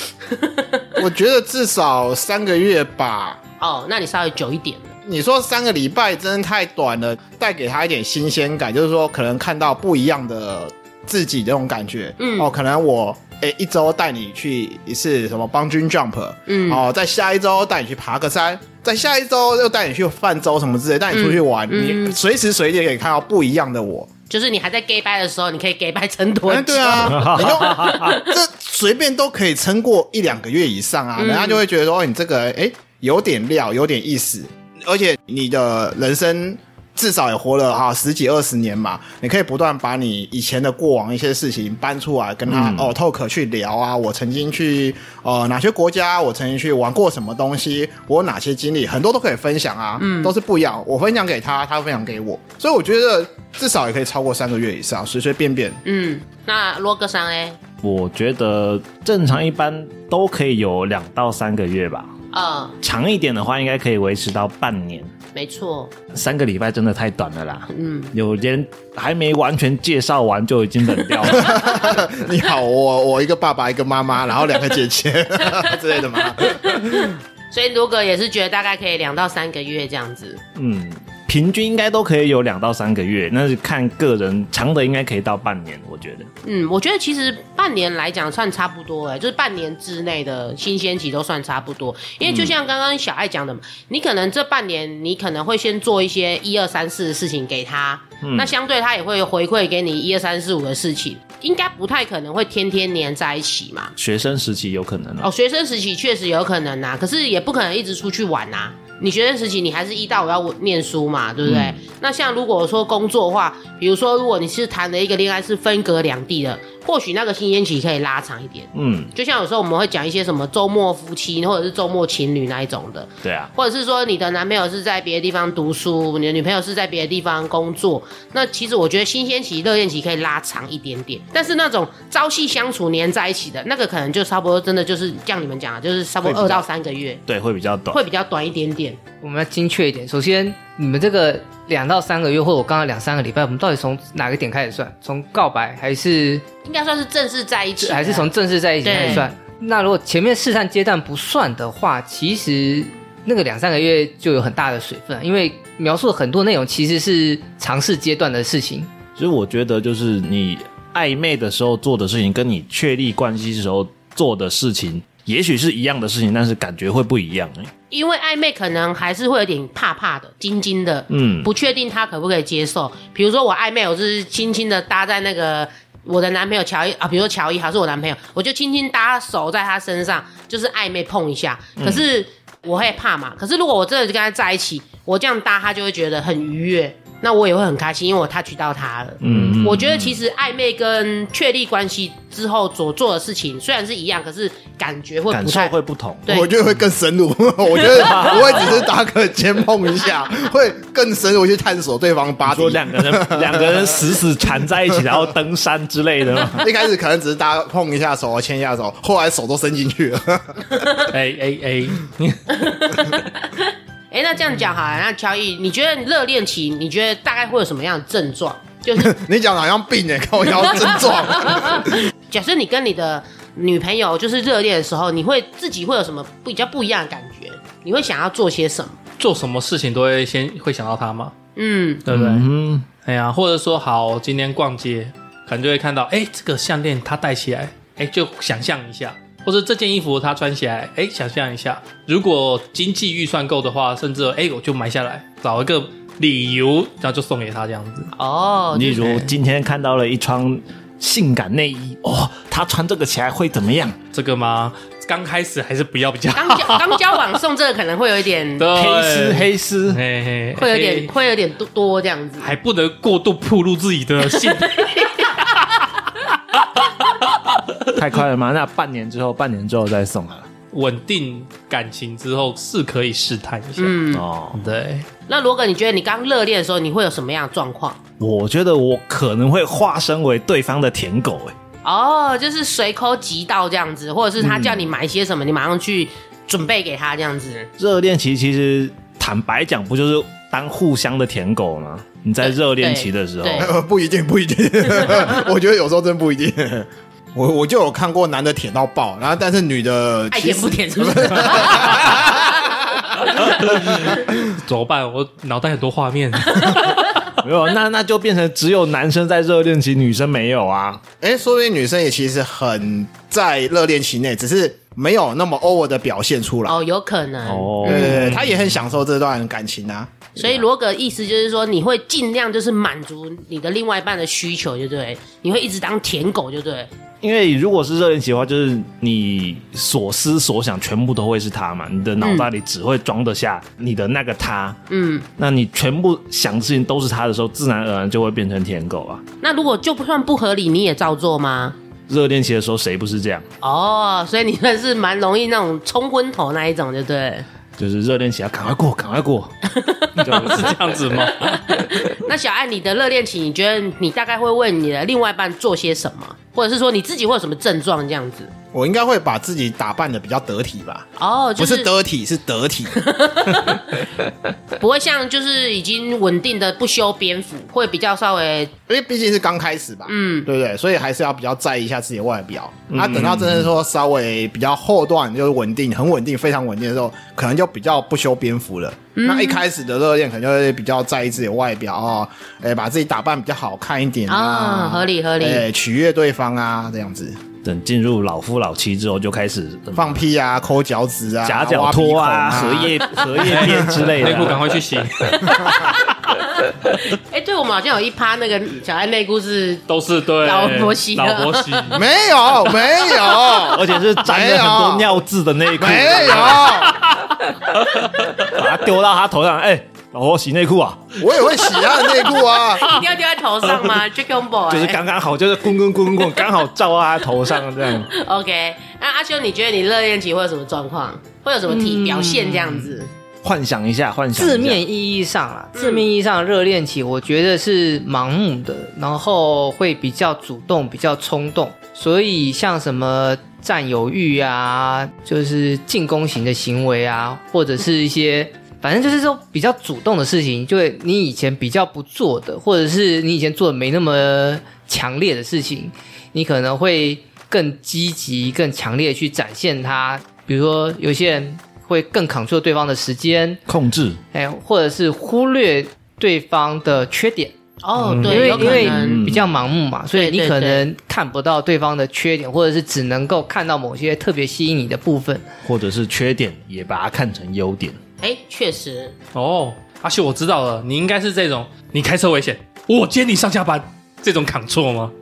我觉得至少三个月吧。哦，那你稍微久一点了。你说三个礼拜真的太短了，带给他一点新鲜感，就是说可能看到不一样的自己这种感觉。嗯哦，可能我诶一周带你去一次什么 bungee jump，嗯哦，在下一周带你去爬个山，在下一周又带你去泛舟什么之类，带你出去玩，嗯你随时随地可以看到不一样的我。就是你还在 gay 拜的时候，你可以 gay 拜成多久？嗯，对，啊， 你就这随便都可以撑过一两个月以上啊，人家就会觉得说哦你这个哎有点料，有点意思，而且你的人生。至少也活了哈十几二十年嘛，你可以不断把你以前的过往一些事情搬出来，跟他、哦 talk 去聊啊。我曾经去呃哪些国家，我曾经去玩过什么东西，我有哪些经历，很多都可以分享啊。嗯，都是不一样，我分享给他，他分享给我，所以我觉得至少也可以超过三个月以上，随随便便嗯，那罗格桑哎，我觉得正常一般都可以有两到三个月吧，呃，长一点的话应该可以维持到半年。没错，三个礼拜真的太短了啦，嗯，有些人还没完全介绍完就已经冷掉 了。 你好，我我一个爸爸，一个妈妈，然后两个姐 姐之类的嘛。所以罗格也是觉得大概可以两到三个月这样子。嗯，平均应该都可以有两到三个月，那是看个人，长的应该可以到半年，我觉得。嗯，我觉得其实半年来讲算差不多哎、就是半年之内的新鲜期都算差不多。因为就像刚刚小爱讲的嘛，你可能这半年你可能会先做一些一二三四的事情给他，那相对他也会回馈给你一二三四五的事情，应该不太可能会天天黏在一起嘛。学生时期有可能哦，了，学生时期确实有可能呐、可是也不可能一直出去玩呐、你学生时期，你还是一到五要念书嘛，对不对？那像如果说工作的话，比如说如果你是谈了一个恋爱是分隔两地的，或许那个新鲜期可以拉长一点。嗯，就像有时候我们会讲一些什么周末夫妻或者是周末情侣那一种的，对啊，或者是说你的男朋友是在别的地方读书，你的女朋友是在别的地方工作，那其实我觉得新鲜期、热恋期可以拉长一点点，但是那种朝夕相处、黏在一起的那个，可能就差不多真的就是像你们讲的，就是差不多会二比较到三个月，对，会比较短。会比较短一点点。我们要精确一点。首先，你们这个两到三个月，或者我刚刚两三个礼拜，我们到底从哪个点开始算？从告白还是应该算是正式在一起，还是从正式在一起对开始算？那如果前面试探阶段不算的话，其实那个两三个月就有很大的水分，因为描述很多内容其实是尝试阶段的事情。其实我觉得，就是你暧昧的时候做的事情，跟你确立关系时候做的事情，也许是一样的事情，但是感觉会不一样、欸。因为暧昧可能还是会有点怕怕的、惊惊的，嗯不确定他可不可以接受。比如说我暧昧，我是轻轻的搭在那个我的男朋友乔伊啊，比如说乔伊还是我男朋友，我就轻轻搭手在他身上，就是暧昧碰一下。嗯可是我会怕嘛？可是如果我真的就跟他在一起，我这样搭他就会觉得很愉悦，那我也会很开心，因为我 touch 到他了。嗯，我觉得其实暧昧跟确立关系之后所做的事情虽然是一样，可是感觉会感不受太会不同。对我觉得会更深入， 我觉得不会只是搭个肩碰一 下，会更深入去探索对方八说字。两个人两个人死死缠在一起，然后登山之类的吗，一开始可能只是搭碰一下手、牵一下手，后来手都伸进去了。 哎哎哎，哎、那这样讲好了，那乔伊，你觉得热恋期，你觉得大概会有什么样的症状？就是你讲的好像病哎、欸，看我腰症状。假设你跟你的女朋友就是热恋的时候，你会自己会有什么比较不一样的感觉？你会想要做些什么？做什么事情都会先会想到他嘛，嗯，对不对？嗯，哎呀，或者说好，今天逛街，可能就会看到，哎，这个项链他戴起来，哎，就想象一下；或者这件衣服他穿起来，哎，想象一下。如果经济预算够的话，甚至哎，我就买下来，找一个理由，然后就送给他这样子。哦，例如今天看到了一双性感内衣哦，她穿这个起来会怎么样？这个吗？刚开始还是不要比较刚交刚交往送这个可能会有一点，对黑丝黑丝，嘿嘿，会有点嘿会有点多多这样子。还不能过度暴露自己的性癖。太快了吗？那半年之后，半年之后再送好了。稳定感情之后是可以试探一下，嗯，哦，对，那罗哥，你觉得你刚热恋的时候，你会有什么样的状况？我觉得我可能会化身为对方的舔狗、欸，哦，就是随口即到这样子，或者是他叫你买些什么，你马上去准备给他这样子。热恋期其实坦白讲，不就是当互相的舔狗吗？你在热恋期的时候， 对对呃， 不一定，不一定。我觉得有时候真不一定。我我就有看过男的舔到爆，然后但是女的爱其舔实不舔是不是？怎么办？我脑袋很多画 面，没有，那那就变成只有男生在热恋期，女生没有啊。哎、说不定女生也其实很在热恋期内，只是没有那么 over 的表现出来。哦，有可能。哦，对，她也很享受这段感情啊。所以罗格意思就是说，你会尽量就是满足你的另外一半的需求，就对，你会一直当舔狗，就对。因为如果是热恋期的话，就是你所思所想全部都会是他嘛，你的脑袋里只会装得下你的那个他。嗯，那你全部想的事情都是他的时候，自然而然就会变成舔狗啊。那如果就算不合理，你也照做吗？热恋期的时候，谁不是这样？哦，所以你算是蛮容易那种冲昏头那一种，就对。 就是热恋期要赶快过，赶快过，就是是这样子吗？那小艾，你的热恋期，你觉得你大概会为你的另外一半做些什么，或者是说你自己会有什么症状这样子？我应该会把自己打扮的比较得体吧，哦，不就是得体，是得体。不会像就是已经稳定的不修边幅，会比较稍微因为毕竟是刚开始吧，嗯对不对？所以还是要比较在意一下自己的外表。啊，等到真的说稍微比较后段，就是稳定、很稳定、非常稳定的时候，可能就比较不修边幅了。嗯那一开始的热恋，可能就会比较在意自己的外表哦，哎，把自己打扮比较好看一点啊，啊、合理合理。哎，取悦对方啊，这样子等进入老夫老妻之后，就开始嗯放屁啊，抠脚趾啊，夹脚拖啊、挖鼻荷孔啊叶荷叶边之类内 裤赶的。快去 洗，哎、对我们好像有一趴那个小艾内裤是都是对老婆洗老婆 洗，没有，没有，而且是沾着很多尿渍的内裤，没 有，把它丢到他头上。哎、老婆洗内裤啊，我也会洗他的内裤啊。 一定要丢在头上 吗哎？Chicken boy，就是刚刚好，就是滚滚滚滚，刚好照到他头上这样。 OK。那阿修，你觉得你热恋期会有什么状况？会有什么体、表现这样嗯子？ 幻想一下，幻想一下字面意义上啦，嗯字面意义上热恋期，我觉得是盲目的，然后会比较主动，比较冲动，所以像什么占有欲啊，就是进攻型的行为啊，或者是一些。反正就是说比较主动的事情，就会你以前比较不做的，或者是你以前做的没那么强烈的事情，你可能会更积极、更强烈地去展现它。比如说，有些人会更 control 对方的时间，控制，哎，或者是忽略对方的缺点，哦，嗯因对，为有可因为能。嗯比较盲目嘛，所以对对你可能看不到对方的缺点，或者是只能够看到某些特别吸引你的部分。或者是缺点，也把它看成优点。哎，确实，哦，阿秀，我知道了，你应该是这种，你开车危险，我接你上下班，这种扛错吗？